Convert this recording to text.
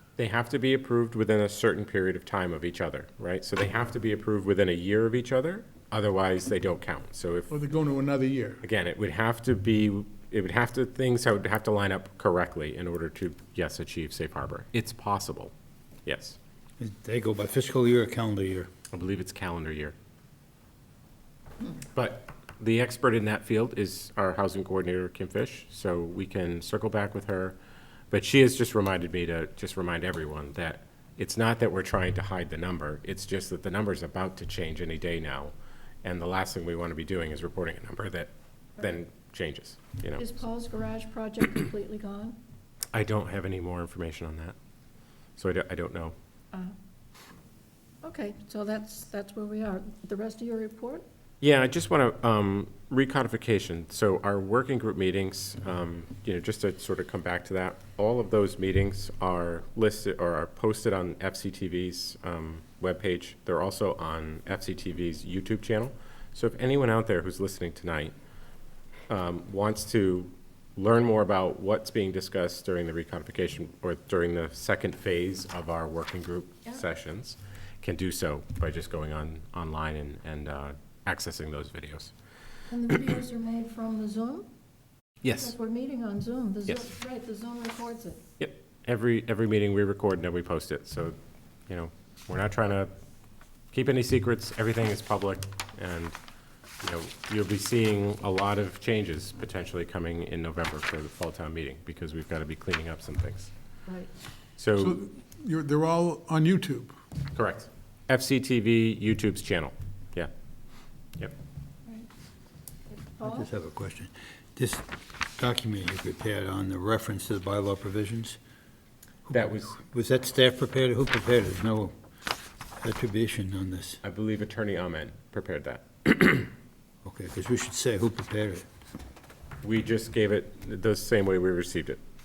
they have to be approved within a certain period of time of each other, right? So they have to be approved within a year of each other, otherwise they don't count. So if, Or they're going to another year. again, it would have to be, it would have to, things would have to line up correctly in order to, yes, achieve safe harbor. It's possible, yes. They go by fiscal year or calendar year? I believe it's calendar year. But the expert in that field is our housing coordinator, Kim Fish, so we can circle back with her. But she has just reminded me to just remind everyone that it's not that we're trying to hide the number, it's just that the number's about to change any day now. And the last thing we want to be doing is reporting a number that then changes, you know? Is Paul's garage project completely gone? I don't have any more information on that, so I don't, I don't know. Okay, so that's, that's where we are. The rest of your report? Yeah, I just want to, um, recodification, so our working group meetings, um, you know, just to sort of come back to that, all of those meetings are listed, or are posted on FCTV's, um, webpage. They're also on FCTV's YouTube channel. So if anyone out there who's listening tonight, um, wants to learn more about what's being discussed during the recodification or during the second phase of our working group Yeah. sessions, can do so by just going on, online and, and uh, accessing those videos. And the videos are made from the Zoom? Yes. We're meeting on Zoom. The Zoom, Yes. right, the Zoom records it. Yep. Every, every meeting we record and then we post it. So, you know, we're not trying to keep any secrets. Everything is public. And, you know, you'll be seeing a lot of changes potentially coming in November for the fall town meeting because we've got to be cleaning up some things. Right. So, So you're, they're all on YouTube. correct. FCTV YouTube's channel. Yeah. Yep. I Paul? just have a question. This document you prepared on the reference to the bylaw provisions, That was, was that staff prepared? Who prepared it? There's No attribution on this. I believe Attorney Ahmed prepared that. Okay, because we should say who prepared it. We just gave it the same way we received it.